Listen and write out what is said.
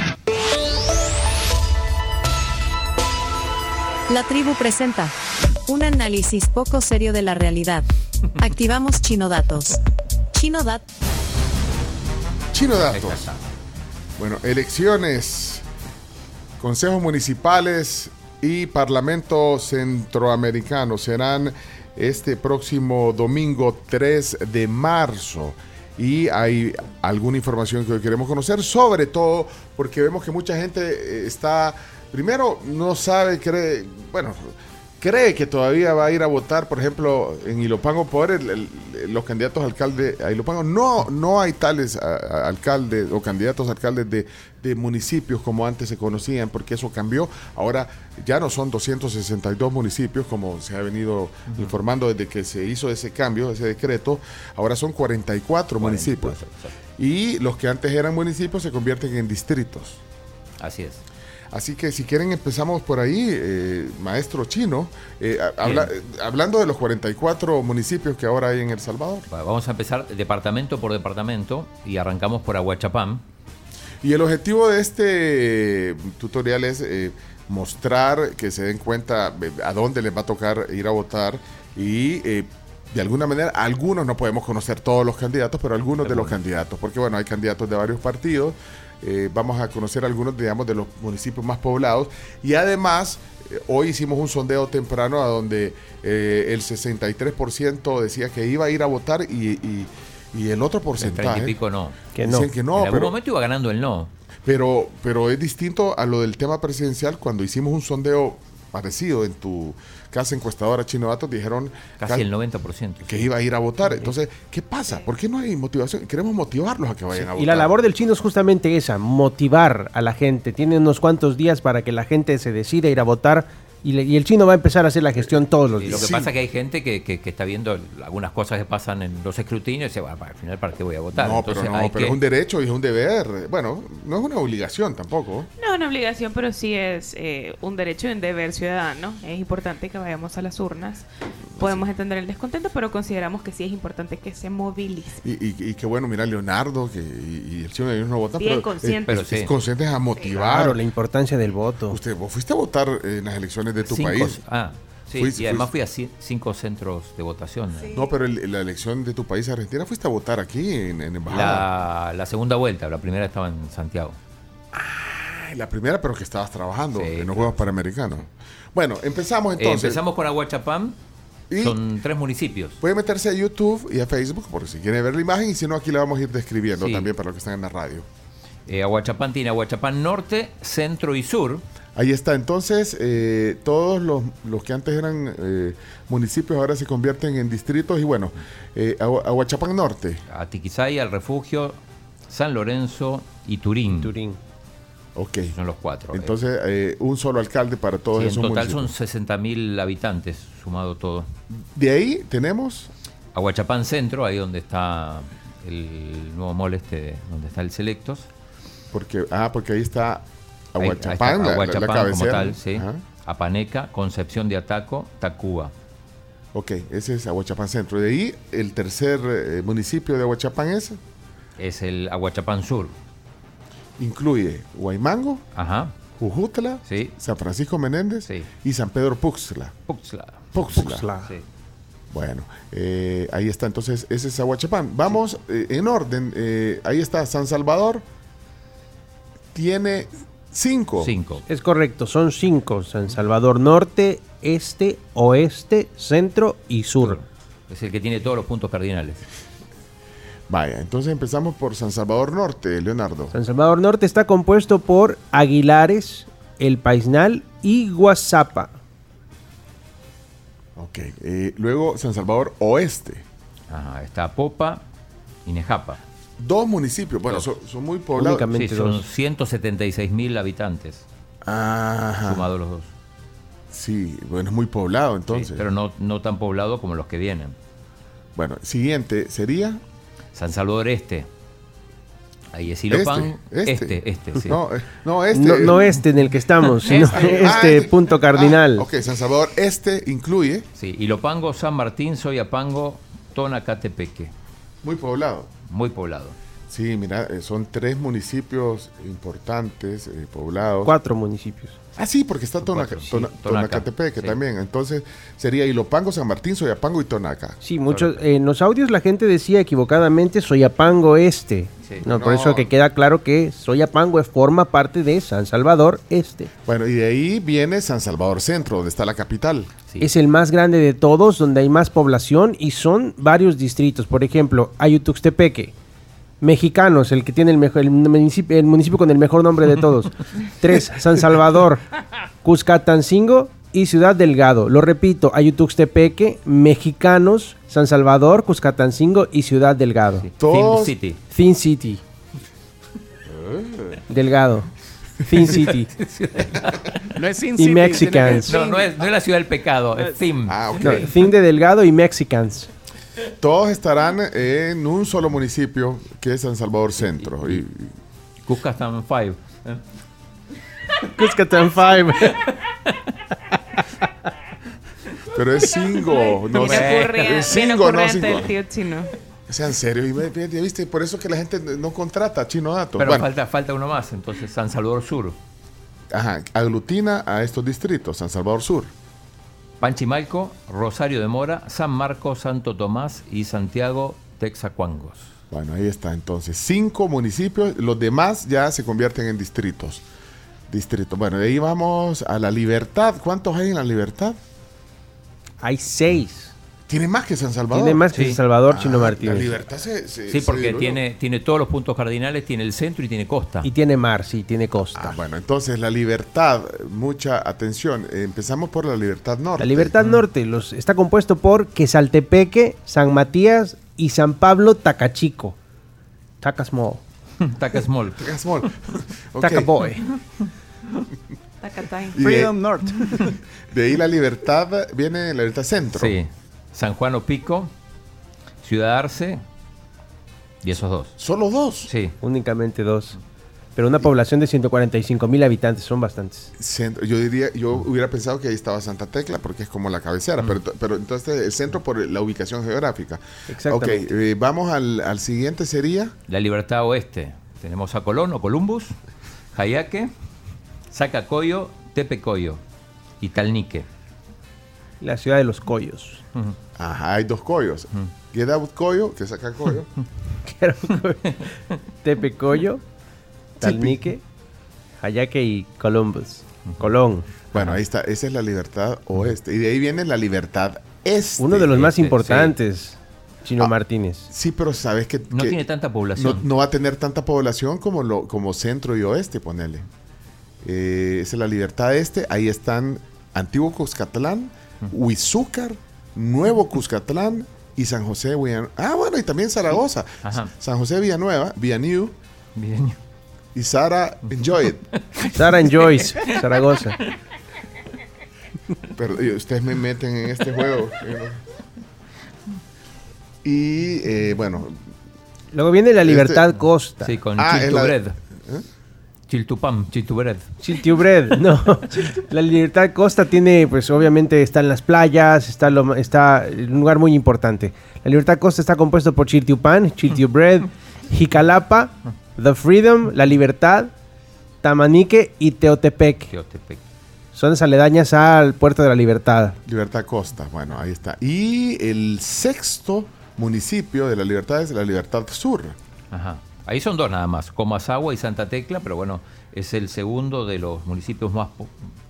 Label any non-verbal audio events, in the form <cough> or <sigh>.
La tribu presenta un análisis poco serio de la realidad. Activamos Chino Datos. Chino Dat. Chino Datos. Bueno, elecciones, consejos municipales y parlamento centroamericano serán este próximo domingo 3 de marzo. Y hay alguna información que hoy queremos conocer, sobre todo porque vemos que mucha gente eh, está, primero, no sabe, cree, bueno, cree que todavía va a ir a votar, por ejemplo, en Ilopango Poder, el- el- los candidatos a alcalde a Ilopango. No, no hay tales a- a- alcaldes o candidatos a alcaldes de, de municipios como antes se conocían, porque eso cambió. Ahora ya no son 262 municipios, como se ha venido informando desde que se hizo ese cambio, ese decreto. Ahora son 44 municipios. Y los que antes eran municipios se convierten en distritos. Así es. Así que si quieren empezamos por ahí, eh, maestro chino, eh, ha- habla- eh, hablando de los 44 municipios que ahora hay en El Salvador. Va- Vamos a empezar departamento por departamento y arrancamos por Aguachapán. Y el objetivo de este eh, tutorial es eh, mostrar que se den cuenta eh, a dónde les va a tocar ir a votar y eh, de alguna manera algunos no podemos conocer todos los candidatos, pero algunos de los candidatos, porque bueno, hay candidatos de varios partidos. eh, vamos a conocer algunos, digamos, de los municipios más poblados. Y además, eh, hoy hicimos un sondeo temprano a donde eh, el 63% decía que iba a ir a votar y, y- y el otro El 30 y porcentaje pico no. Que no. dicen que no, en algún pero, momento iba ganando el no. pero, pero es distinto a lo del tema presidencial. Cuando hicimos un sondeo parecido en tu casa encuestadora Chino Datos, dijeron Casi ca- el 90%. que iba a ir a votar. Entonces, ¿qué pasa? ¿Por qué no hay motivación? Queremos motivarlos a que vayan a votar. Y la labor del chino es justamente esa, motivar a la gente. Tiene unos cuantos días para que la gente se decida a ir a votar y, le- y el chino va a empezar a hacer la gestión todos los Y lo días. que Sí. pasa es que hay gente que, que- que está viendo algunas cosas que pasan en los escrutinios y dice, "Bueno, al final, ¿para qué voy a votar? No, Entonces pero, no, hay pero que- es un derecho y es un deber. Bueno, no es una obligación tampoco. No es una obligación, pero sí es eh, un derecho y un deber ciudadano. Es importante que vayamos a las urnas. Podemos entender el descontento, pero consideramos que sí es importante que se movilice. Y, y, y qué bueno, mira, Leonardo que, y, y el chino de ellos no votan. Bien pero, conscientes. pero Pero sí. conscientes a motivar. Claro, la importancia del voto. Usted, vos fuiste a votar en las elecciones de tu cinco- país. Ah, sí. Fuiste- y además fuiste- fui a ci- cinco centros de votación. No, pero el- la elección de tu país, Argentina, fuiste a votar aquí en, en embajada. La, la segunda vuelta, la primera estaba en Santiago. Ay, La primera, pero que estabas trabajando Sí, en los claro. Juegos Panamericanos. Bueno, empezamos Eh, entonces. empezamos con Aguachapán. Y- Son tres municipios. Puede meterse a YouTube y a Facebook porque si quieren ver la imagen y si no, aquí la vamos a ir describiendo Sí. también para los que están en la radio. Eh, Aguachapán tiene Aguachapán Norte, Centro y Sur. Ahí está, entonces eh, todos los, los que antes eran eh, municipios ahora se convierten en distritos y bueno, eh, Agua- Aguachapán Norte, Atiquizaya, El Refugio, San Lorenzo y Turín. Turín. ok. Son los cuatro. Entonces eh, un solo alcalde para Sí, todos en esos total son municipios. 60.000 habitantes, sumado todo. De ahí tenemos Aguachapán Centro, ahí donde está el nuevo mall este, donde está el Selectos. porque ah porque ahí está Ahí- ahí está Aguachapán, la- la- la, Aguachapán como cabecera. tal, sí. Ajá. Apaneca, Concepción de Ataco, Tacuba. Ok, ese es Aguachapán Centro. De ahí, el tercer eh, municipio de Aguachapán es, Es el Aguachapán Sur. incluye Guaymango, Ajá. Jujutla, Sí. San Francisco Menéndez Sí. y San Pedro Puxla. Puxla. Puxla. Puxla. Sí. Bueno, eh, ahí está. Entonces, ese es Aguachapán. Vamos eh, en orden. eh, ahí está San Salvador. Tiene cinco. Cinco. Es correcto, son cinco, San Salvador Norte, Este, Oeste, Centro y Sur. Es el que tiene todos los puntos cardinales. Vaya, entonces empezamos por San Salvador Norte, Leonardo. San Salvador Norte está compuesto por Aguilares, El Paisnal y Guazapa. Ok. eh, luego, San Salvador Oeste. Ajá. Está Popa y Nejapa. Dos municipios. Bueno, Dos. son, son muy poblados. Únicamente. Sí, son Dos. 176.000 habitantes, Ajá. sumados los dos. Sí, Sí, bueno, es muy poblado entonces. pero no, no tan poblado como los que vienen. Bueno, siguiente sería San Salvador Este. Ahí es Ilopan. Este, Este, este. este, sí. No, eh, no, este. No, no este en el <laughs> que estamos, sino este, Ah, punto Ah, cardinal. ok, San Salvador, este incluye Sí, Ilopango, San Martín, Soyapango, Tonacatepeque. muy poblado. Muy poblado. Sí, mira, eh, son tres municipios importantes, eh, poblados. Cuatro municipios. Ah, sí, porque está Son Tonaca, cuatro, sí, Tona- Tonaca, Tonacatepeque sí. también. Entonces sería Ilopango, San Martín, Soyapango y Tonaca. Sí, muchos. En los audios la gente decía equivocadamente Soyapango Este. Sí. No, por No. eso que queda claro que Soyapango forma parte de San Salvador Este. Bueno, y de ahí viene San Salvador Centro, donde está la capital. Sí. Es el más grande de todos, donde hay más población y son varios distritos. Por ejemplo, Ayutuxtepeque, Mexicanos, el que tiene el, mejor, el, municipio, el municipio con el mejor nombre <laughs> de todos. Tres, San Salvador, Cuscatancingo y Ciudad Delgado. Lo repito, Ayutuxtepeque, Mexicanos, San Salvador, Cuscatancingo y Ciudad Delgado. Sí. Todos- Film City. Thin City. Delgado. Thin City. No es Sin Y City, Mexicans. tiene que- No, no es, no es la ciudad del pecado, es Thim. Ah, ok. No, thin de Delgado y Mexicans. Todos estarán en un solo municipio, que es San Salvador Centro. Y, Cuscastan Five. ¿eh? Cuscatan Five. pero es cinco, no Bien ocurrente- sé. Es bien cinco, no ocurrente cinco. el tío chino. Sean serios, y ve- ve- viste, por eso que la gente no contrata chino datos. Pero Bueno, falta, falta uno más, entonces San Salvador Sur. ajá, aglutina a estos distritos, San Salvador Sur. Panchimalco, Rosario de Mora, San Marcos, Santo Tomás y Santiago Texacuangos. Bueno, ahí está entonces. Cinco municipios, los demás ya se convierten en distritos. Distritos. Bueno, de ahí vamos a la libertad. ¿Cuántos hay en la libertad? Hay seis. Tiene más que San Salvador. Tiene más que Sí. San Salvador Chino Ah, La Martínez. libertad se. se- Sí, se porque diluyó. tiene, tiene todos los puntos cardinales, tiene el centro y tiene costa. Y tiene mar, sí, tiene Ah, costa. bueno, entonces la libertad, mucha atención. Eh, Empezamos por la libertad norte. La Libertad Norte los, está compuesto por Quesaltepeque, San Matías y San Pablo Tacachico. Tacasmo. <laughs> Taca Small. Taca <laughs> Small. Ok. Tacaboy. Tacatay. Y Freedom de, North. <laughs> de ahí la libertad viene la libertad centro. Sí. San Juan Opico, Ciudad Arce y esos dos. Solo dos. Sí. Únicamente dos. Pero una población de 145 mil habitantes, son bastantes. Centro, yo diría, yo hubiera pensado que ahí estaba Santa Tecla porque es como la cabecera, Mm. pero, ento- pero entonces este, el centro por la ubicación geográfica. Exactamente. Ok, eh, vamos al, al siguiente sería La Libertad Oeste. Tenemos a Colón o Columbus, Jayaque, Zacacoyo, Tepecoyo y Talnique. La ciudad de los Collos. Ujú. Ajá, hay dos collos. Mm. Get out collo, que saca collo. <laughs> <laughs> Tepecoyo, Talnique, Hayaque y Columbus. Colón. bueno, ahí está, esa es la libertad oeste. Y de ahí viene la libertad este. Uno de los más este, sí. importantes, Chino Ah. Martínez. Sí, pero sabes que No que tiene tanta no, población. no va a tener tanta población como lo, como centro y oeste, ponele. Eh, esa es la libertad este. Ahí están Antiguo Cuscatlán, Huizúcar, Nuevo Cuscatlán y San José de Villanueva. Ah, bueno, y también Zaragoza. Ajá. San José de Villanueva, Villanueva Bien. y Sara Enjoy It. <laughs> Sara en Joyce, Zaragoza. Pero eh, ustedes me meten en este juego. Y eh, bueno, Luego viene la Este- Libertad Costa. Sí, con Ah, es la de- Chiltubred. Chiltupam, Chiltubred. Chiltiubred, <laughs> no. La Libertad Costa tiene, pues obviamente están las playas, está, lo, está un lugar muy importante. La Libertad Costa está compuesto por Chiltiupan, <laughs> Chiltiubred, Jicalapa, The Freedom, La Libertad, Tamanique y Teotepec. Teotepec. Son las aledañas al Puerto de la Libertad. Libertad Costa, bueno, ahí está. Y el sexto municipio de la libertad es la Libertad Sur. Ajá. Ahí son dos nada más, Comasagua y Santa Tecla, pero bueno, es el segundo de los municipios más, po-